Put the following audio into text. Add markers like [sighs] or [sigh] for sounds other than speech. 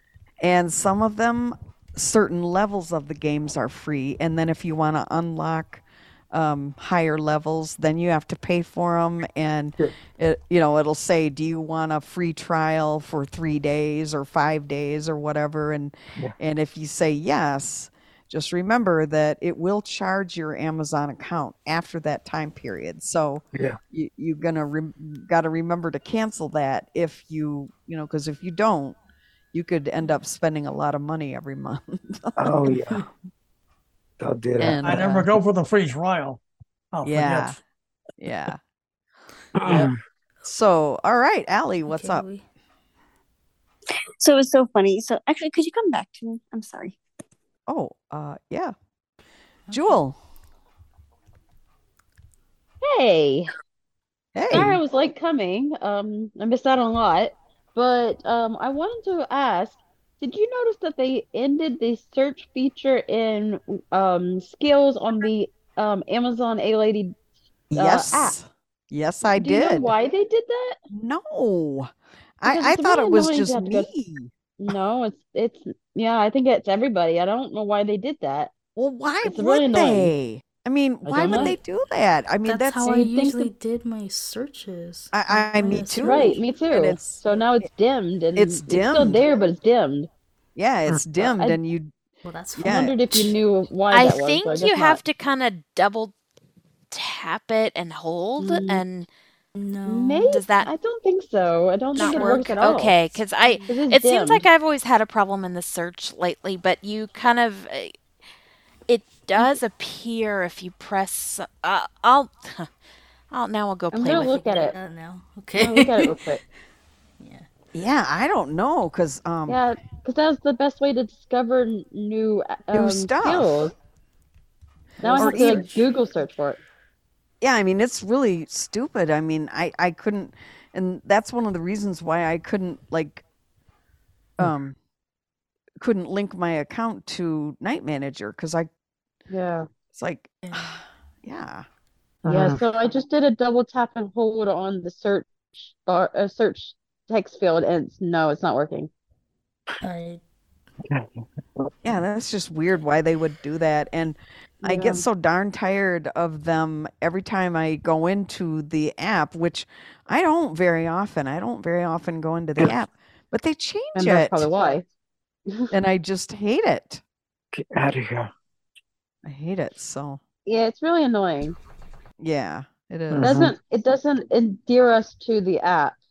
and some of them, certain levels of the games are free. And then if you want to unlock um, higher levels, then you have to pay for them. And it, you know, it'll say, "Do you want a free trial for three days or five days or whatever?" And and if you say yes, just remember that it will charge your Amazon account after that time period. So Yeah. you, you're gonna re- got to remember to cancel that if you you know because if you don't, you could end up spending a lot of money every month. [laughs] oh yeah, don't do that. And, I never uh, go for the free trial. I'll yeah, forget. yeah. Yep. So all right, Allie, what's up? So it was so funny. So actually, could you come back to me? I'm sorry. Oh, uh, yeah. Jewel. Hey. Hey. Sorry I was late coming. Um, I missed out on a lot. But um, I wanted to ask, did you notice that they ended the search feature in um skills on the um Amazon A Lady uh, Yes. app? Yes, I Do you know did. why they did that? No. I, Because I it's thought really it was annoying to just have to go- me. No, it's it's yeah, I think it's everybody. I don't know why they did that. Well, why it's really Would annoying. they? I mean, why don't would know. they do that? I mean, that's, that's how I usually did my searches. Um, I, I me Yes. too. Right, me And too. it's So now it's dimmed and it's still dimmed. there, but it's dimmed. yeah, it's Uh, dimmed, I- and you Well, that's I yeah. wondered if you knew why I that was. think but I you guess have not. to kind of double tap it and hold Mm, and Maybe does that I don't think so. I don't think not it work? works at all. Okay, because I it's it seems like dimmed. I've always had a problem in the search lately, but you kind of uh, it Mm. does appear if you press. Uh, I'll [laughs] I'll now I'll go I'm play gonna with look at it. I don't know. I'm gonna look at [laughs] it real Okay. quick. Yeah, I don't know, cause um, Yeah, because that's the best way to discover n- new uh, New um, stuff. skills. Now I Or have to like even- Google search for it. yeah i mean it's really stupid i mean i i couldn't and that's one of the reasons why i couldn't like Hmm. um couldn't link my account to night manager because i Yeah. it's like [sighs] yeah Uh-huh. Yeah, so I just did a double tap and hold on the search bar, uh, search text field, and it's, no, it's not working. I yeah that's just weird why they would do that and i Yeah. get so darn tired of them every time i go into the app which i don't very often i don't very often go into the app but they change And that's it probably why. [laughs] and i just hate it Get out of here. i hate it so Yeah, it's really annoying. yeah it It is. doesn't it doesn't endear us to the app.